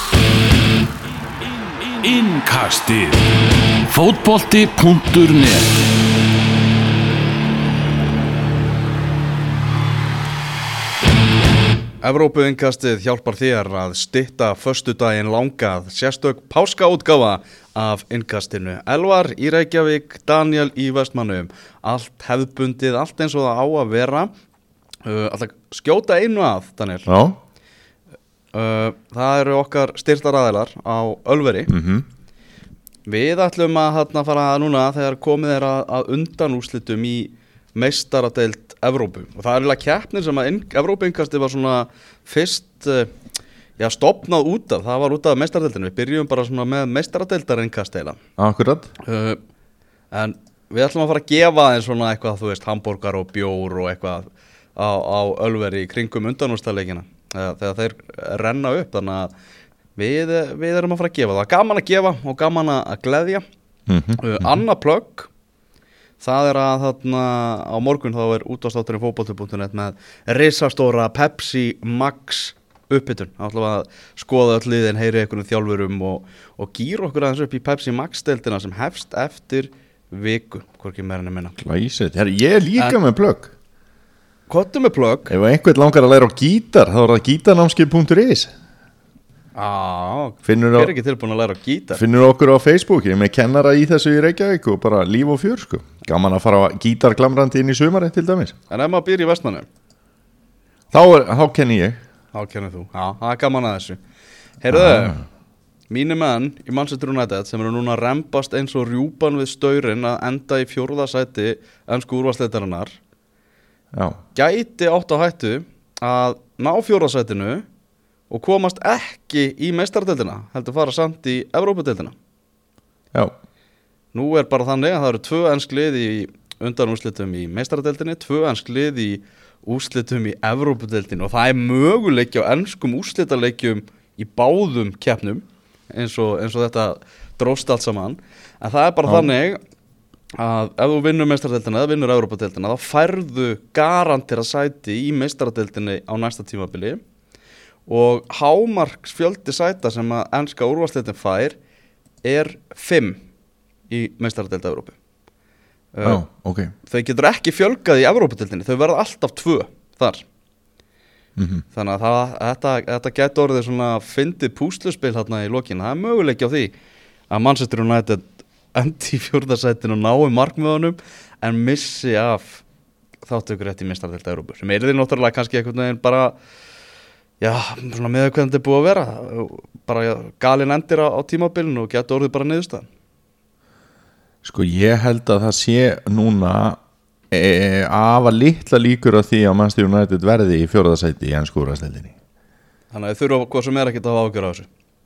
Innkastið Fótbolti.net Evrópuinkastið hjálpar þér að stitta föstudaginn langað sérstök páskaútgáfa af innkastinu. Elvar í Reykjavík, Daniel í Vestmannum. Allt hefðbundið, allt eins og það á að vera. Uh, alltaf skjóta einu að, Daniel. Já, Uh, það eru okkar styrtaræðilar á Ölveri. mhm Við ætlum að hérna, fara núna þegar komið er að, að undanúslitum í meistaradeild Evrópu. Og það er eiginlega keppnir sem að Evrópuinkasti var svona fyrst uh, já, stopnað út af, það var út af meistaradeildinu, við byrjum bara svona með meistaradeildarinkast eila akkurat. Uh, en við ætlum að fara að gefa þeim svona eitthvað, þú veist, hambúrgar og bjór og eitthvað á, á Ölveri í kringum undanústaleikina þegar, þegar þeir renna upp. Þannig að við, við erum að fara að gefa. Það gaman að gefa og gaman að gleðja. Mhm. uh, Anna plögg það er að þarna á morgun þá er útastátturinn fótbolti.net með risastóra Pepsi Max uppbytun, ætlum að skoða öll liðin, heyri einhvern þjálfurum og, og gýra okkur aðeins upp í Pepsi Max deildina sem hefst eftir viku, hvorki meira en Læsið, Herri, ég er líka með plögg. Kottu með plögg. Ef einhvern langar að læra á gítar þá er það gítarnámskið.is Á, Finnur, er á, ekki tilbúin að læra á gítar? Finnur okkur á Facebook Ég er með kennara í þessu í Reykjavík og bara líf og fjör sko. Gaman að fara á gítarglamrandi inn í sumari til dæmis. En ef maður býr í vestmannu, Þá, þá kenni ég. Þá kennir þú. Það er gaman að þessu. Heyrðu, Ah. mínu menn í Manchester United sem eru núna að rembast eins og rjúpan við staurin að enda í fjórðasæti ennsku úrvarsleitarinnar gæti átt á hættu að ná fjórðasætinu og komast ekki í meistaradeildina heldur fara samt í Evrópadeildina já, Nú er bara þannig að það eru tvö ennsk lið í undanúslitum í meistaradeildinni, tvö ennsk lið í úslitum í Evrópadeildinni og það er möguleiki á ennskum úslitaleikjum í báðum keppnum eins og, eins og þetta dróst allt saman. En það er bara Já. þannig að ef þú vinnur meistaradeildina eða vinnur Evrópadeildina þá færðu garantira sæti í meistaradeildinni á næsta tímabili og hámarks fjöldi sæta sem að ennska úrvarsleitin fær er 5 í meistaradeilda Evrópu. Já, uh, ok. þau getur ekki fjölgað í Evrópadeildinni þau verða alltaf 2 þar. Mm þannig að það, þetta, þetta getur orðið svona fyndið púsluspil hérna í lokin. Það er möguleiki á því að Manchester United endi í fjórðarsættin og nái markmiðunum en missi af þáttökur rétt í meistaradeilda Evrópu sem er því náttúrulega kannski veginn bara já, svona með hvernig þetta er búið að vera. Bara já, galinn endir á, á tímabilinu og getur orðið bara niðurstaðan. Sko ég held að það sé núna e, afa litla líkur af því að Manchester United verði í fjóraðasæti í ennskúrastældinni þannig að þau þurfa hvað sem er að hafa ágjör á þessu.